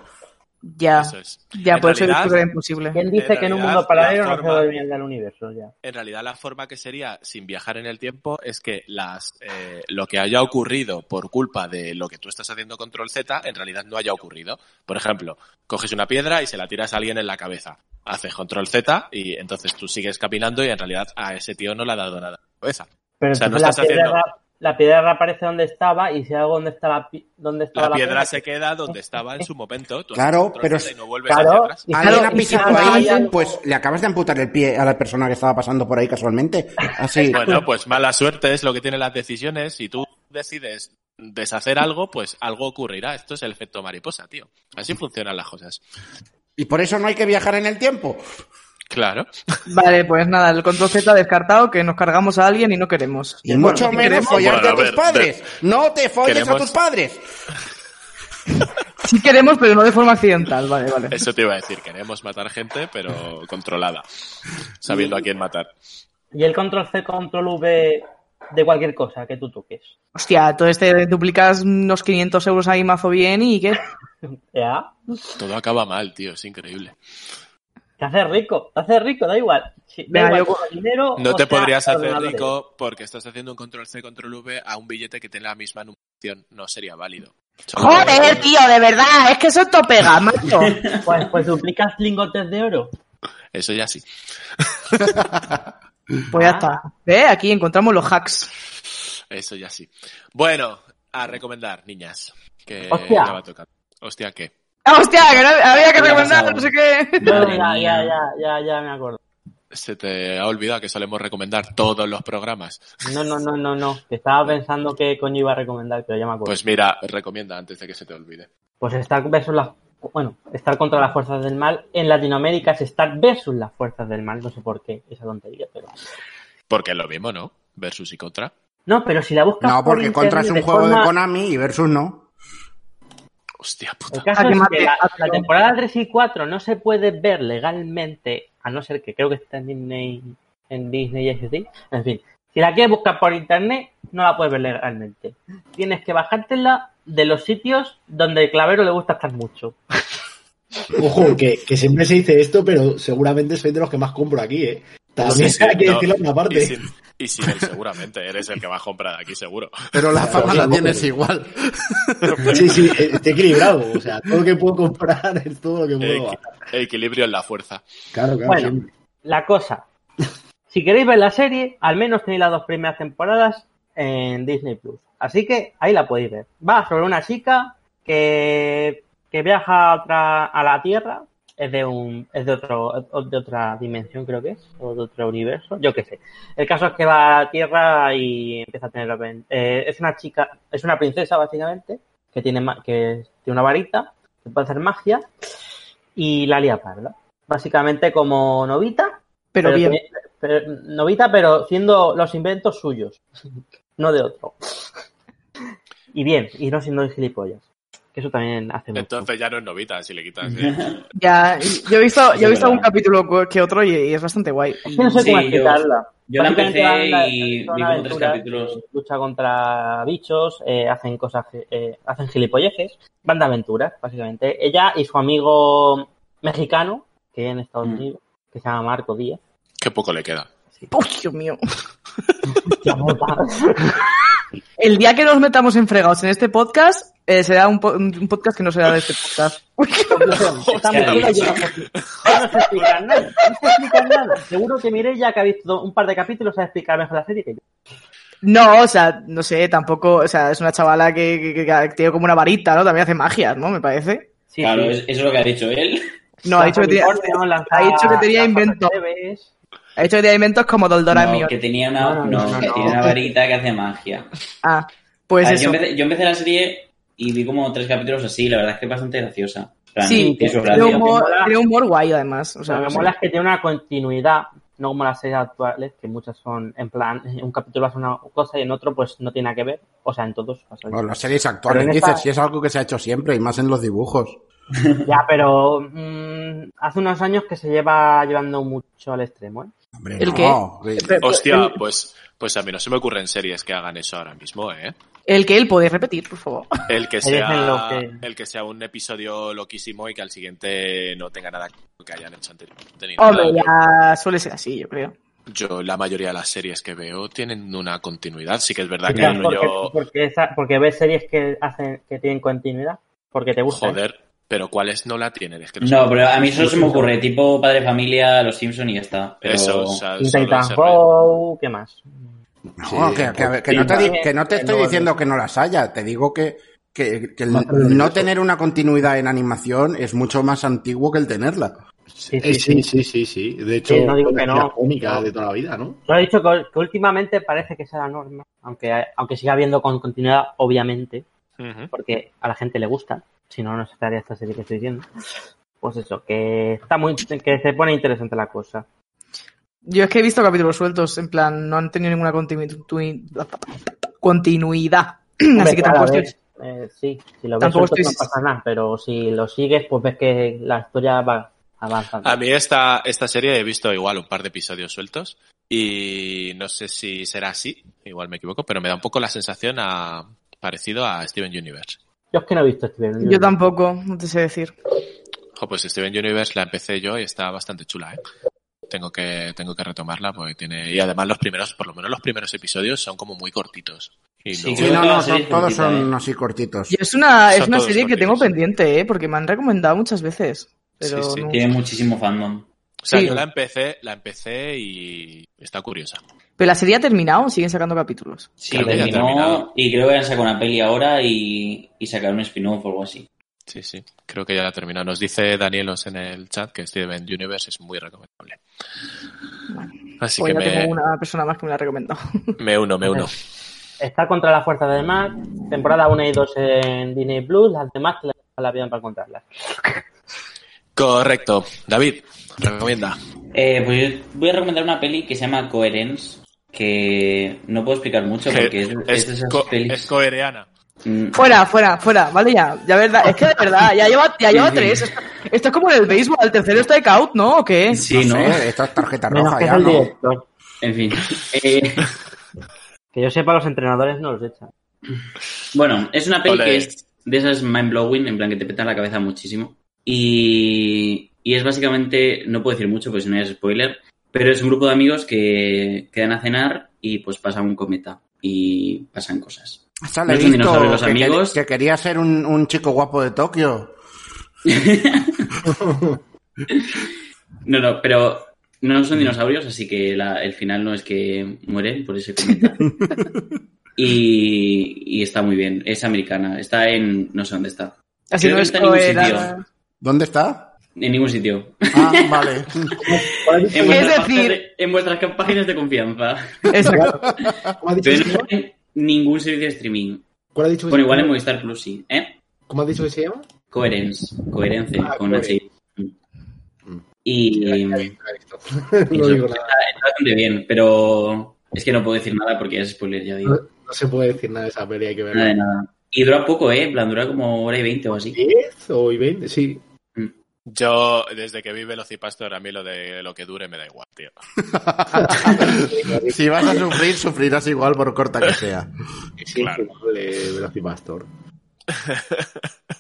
Ya, Eso es. ya, En por eso realidad, es que era imposible. ¿Quién dice que en un realidad, mundo paralelo la no se forma- dominan del universo ya? En realidad, la forma que sería sin viajar en el tiempo es que las, eh, lo que haya ocurrido por culpa de lo que tú estás haciendo control Z, en realidad no haya ocurrido. Por ejemplo, coges una piedra y se la tiras a alguien en la cabeza. Haces control Z y entonces tú sigues caminando y en realidad a ese tío no le ha dado nada en la cabeza. Pero O sea, no entonces estás la, piedra, haciendo- ra- la piedra reaparece donde estaba y si hago donde está la, pi- donde estaba La la piedra se queda donde estaba en su momento. Tú haces Claro, control pero Z es- y no vuelves hacia Claro, atrás. y Alguien claro, ha y si pisado hago ahí, algo- pues le acabas de amputar el pie a la persona que estaba pasando por ahí casualmente. Así. Bueno, pues mala suerte es lo que tienen las decisiones. Si tú decides deshacer algo, pues algo ocurrirá. Esto es el efecto mariposa, tío. Así funcionan las cosas. Y por eso no hay que viajar en el tiempo. Claro. Vale, pues nada, el control Z ha descartado que nos cargamos a alguien y no queremos. Y mucho Bueno, menos queremos- follarte Bueno, a a tus ver, padres. No te folles a queremos- tus padres. Sí queremos, pero no de forma accidental, vale, vale. Eso te iba a decir. Queremos matar gente, pero controlada. Sabiendo a quién matar. Y el control C, control V de cualquier cosa que tú toques. Hostia, todo este duplicas unos 500 euros ahí mazo bien y qué. ¿Ya? Todo acaba mal, tío. Es increíble. Te haces rico, te haces rico, da igual. Si- da Venga, igual, yo co- sea dinero No o te sea podrías hacer ordenadores. rico porque estás haciendo un control C, control V a un billete que tiene la misma numeración. No sería válido. Solo- Joder, tío, de verdad, es que eso esto pega, macho. Pues, pues duplicas lingotes de oro. Eso ya sí. Pues ya está. ¿Eh? Aquí encontramos los hacks. Eso ya sí. Bueno, a recomendar, niñas. Que Hostia. ya va a tocar. Hostia, ¿qué? Ah, hostia, que no- había que Ya recomendar, pasado. no sé qué. ya, Madre ya, mía. ya, ya, ya me acuerdo. Se te ha olvidado que solemos recomendar todos los programas. No, no, no, no, no. Que estaba pensando qué coño iba a recomendar, pero ya me acuerdo. Pues mira, recomienda antes de que se te olvide. Pues estar versus las bueno, estar contra las fuerzas del mal en Latinoamérica es estar versus las fuerzas del mal, no sé por qué esa tontería, pero Porque es lo mismo, ¿no? Versus y contra. no, pero si la buscas No, por porque Contra es un internet juego de forma- Konami y Versus no. Hostia El puta. caso Ah, que es mate que la, a la todos. temporada 3 y 4 no se puede ver legalmente, a no ser que creo que está en Disney, en Disney XD. En fin, si la quieres buscar por internet, no la puedes ver legalmente. Tienes que bajártela de los sitios donde el clavero le gusta estar mucho. Ojo, que, que siempre se dice esto, pero seguramente soy de los que más compro aquí, ¿eh? Sí, También sí, hay que no. decirlo en una Y parte. sin, y sin él, seguramente. Eres el que va a comprar aquí, seguro. Pero la fama la sí, tienes sí. igual. pues Sí, sí, eh, está equilibrado. O sea, todo lo que puedo comprar es todo lo que puedo. Equi- equilibrio en la fuerza. Claro, claro. Bueno. siempre. La cosa, si queréis ver la serie, al menos tenéis las dos primeras temporadas en Disney Plus. Así que ahí la podéis ver. Va sobre una chica que, que viaja a, otra, a la Tierra. Es de, un, es de, otro, de otra dimensión, creo que es, o de otro universo, yo qué sé. El caso es que va a la Tierra y empieza a tener. aven- eh, es una chica, es una princesa, básicamente, que tiene, ma- que tiene una varita, que puede hacer magia, y la lía parda. básicamente como Novita, Pero bien. teni- pero- Novita, pero siendo los inventos suyos, no de otro. Y bien, y no siendo gilipollas. Que eso también hace mucho. Entonces ya no es novita si le quitas. eh. Ya, yo he visto, yo he es visto verdad. un capítulo que otro y, y es bastante guay. Es que no sé Sí, cómo yo- explicarla. Yo la Básicamente empecé habla de- y son vi como tres aventuras, capítulos. Lucha contra bichos, eh, hacen cosas, que- eh, hacen gilipolleces, van de aventuras, básicamente. Ella y su amigo mexicano, que vive en Estados Mm. Unidos, que se llama Marco Díaz. Qué poco le queda. Uy, Dios mío. Hostia puta. El día que nos metamos en fregados en este podcast, eh, será un, po- un podcast que no será de este podcast. Uy, Esta Hostia, aventura Luis. yo no sé- no sé explicar nada, no sé explicar nada. Seguro que Mireia, que ha visto un par de capítulos, sabe explicar mejor la serie que yo. No, o sea, no sé, tampoco, o sea, es una chavala que, que- que- que tiene como una varita, ¿no? También hace magias, ¿no? Me parece. Sí, Claro, sí. es- eso es lo que ha dicho él. No, ha dicho que tenía, Unicornio, lanza- ha dicho que tenía lanza invento. percebes. ha dicho que tenía inventos como Doldora No, mío. que tenía una, No, no, no, no, que no. tiene una varita que hace magia. Ah, pues A ver, eso. Yo, empecé, yo empecé la serie y vi como tres capítulos así, la verdad es que es bastante graciosa. En plan, Sí, tiene su tiene gracia. humor, Mola. tiene humor guay, además. O sea, Lo no que sé. mola es que tiene una continuidad, no como las series actuales, que muchas son en plan, un capítulo hace una cosa y en otro pues no tiene nada que ver. O sea, en todos. pasa eso. Bueno, las series actuales, Pero en dices, esta- si es algo que se ha hecho siempre y más en los dibujos. Ya, pero mm, hace unos años que se lleva llevando mucho al extremo, ¿eh? Hombre, ¿El no, qué? sí. Pero- Hostia, pues, pues a mí no se me ocurren series que hagan eso ahora mismo, ¿eh? El que él podéis repetir, por favor. El que Series en sea, lo que- el que sea un episodio loquísimo y que al siguiente no tenga nada que hayan hecho anteriormente. ni nada. Hombre, ya suele ser así, yo creo. Yo, la mayoría de las series que veo tienen una continuidad. Sí que es verdad que Quizás no porque, yo... porque esa- porque ves series que hacen que tienen continuidad, porque te gusta. Joder, pero ¿cuáles no la tienen? Es que no sé. No, pero a mí solo se me ocurre, tipo Padre Familia, Los Simpson y ya está. Pero... Eso, o sea, Teen solo Titans ese rollo. Go, ¿qué más? No, Sí, que, que- que sí, no te, di- vale. que no te estoy No, diciendo que no las haya, te digo que, que- que el Más tarde no eso. tener una continuidad en animación es mucho más antiguo que el tenerla. Sí, Eh, sí, sí. sí, sí, sí, sí. De hecho, Sí, no digo que es no. la cómica de toda la vida, ¿no? Lo he dicho que, que últimamente parece que sea la norma, aunque, aunque siga habiendo con continuidad, obviamente. Ujú. porque a la gente le gusta, si no, no se estaría esta serie que estoy viendo. Pues eso, que está muy, que se pone interesante la cosa. Yo es que he visto capítulos sueltos, en plan, no han tenido ninguna continui- tui- continuidad. Así que Hombre, tampoco claro, estoy... ves, eh, sí, si lo ves tampoco suelto estoy- no pasa nada, pero si lo sigues, pues ves que la historia va avanzando. A mí esta, esta serie he visto igual un par de episodios sueltos y no sé si será así, igual me equivoco, pero me da un poco la sensación a, parecido a Steven Universe. Yo es que no he visto este Steven Universe. Yo tampoco, no te sé decir. Jo, pues Steven Universe la empecé yo y está bastante chula, ¿eh? Tengo que, tengo que retomarla porque tiene... Y además los primeros, por lo menos los primeros episodios son como muy cortitos. Y Sí, luego- Sí, que no, todas no, las series son- todos cortitas, son ¿eh? así cortitos. Yo es una, es Son una todos serie que tengo cortitos. pendiente, ¿eh? porque me han recomendado muchas veces. Pero Sí, sí. no- Tiene muchísimo fandom. O sea, Sí. yo la empecé, la empecé y está curiosa. Pero la serie ha terminado, siguen sacando capítulos. Sí, Creo que ya ha terminado. terminó y creo que han sacado una peli ahora y, y sacaron un spin-off o algo así. Sí, sí, creo que ya la terminado. Nos dice Danielos en el chat que Steven Universe es muy recomendable. Así Hoy que Pues ya me, tengo una persona más que me la ha recomendado. me uno, me uno. Está contra la fuerza del mar, temporada 1 y 2 en Disney Plus, las demás que la, la pidan para encontrarlas. Correcto. David, recomienda. Eh, pues yo voy a recomendar una peli que se llama Coherence, que no puedo explicar mucho porque es, es de Es, esas co- pelis. es coereana. Mm, Fuera, fuera, fuera, vale ya. Ya verdad, es que de verdad, ya lleva, ya lleva Sí, sí. tres. Esto, esto es como en el béisbol, el tercero está de out, ¿no? ¿O qué? Sí, no, ¿no? sé, esto es tarjeta Menos roja que es ya, el ¿no? director. En fin. Eh, Que yo sepa, los entrenadores no los echan. Bueno, es una peli Ole. que es de esas mind blowing, en plan que te petan la cabeza muchísimo. Y, y es básicamente, no puedo decir mucho porque si no es spoiler, pero es un grupo de amigos que quedan a cenar y pues pasa un cometa y pasan cosas. Esa No la he es un visto, dinosaurio, los que, quer- amigos. que quería ser un, un chico guapo de Tokio. No, no, pero no son dinosaurios, así que la- el final no es que mueren por ese cometa. y, y está muy bien, es americana, está en, no sé dónde está, Así no creo que es está en ningún coherana. ¿Dónde está? en ningún sitio. Ah, vale. En vuestras, Es decir- páginas- en vuestras páginas de confianza. Exacto. ¿Cómo has dicho, Pero que se no llama? en eh, ningún servicio de streaming. ¿Cuál has dicho que Bueno, se igual en llama? Movistar Plus sí, ¿eh? ¿Cómo has dicho que se llama? Coherence, coherence Ah, con coherence. H. Mm. Y está No digo nada. bastante bien, pero es que no puedo decir nada porque es spoiler, ya digo. No se puede decir nada de esa peli, hay que Nada de verla. nada. Y dura poco, ¿eh? En plan, dura como hora y veinte o así. ¿10 o 20? Sí. Yo, desde que vi Velocipastor, a mí lo de lo que dure me da igual, tío. Si vas a sufrir, sufrirás igual por corta que sea. Es Claro. infumable Velocipastor.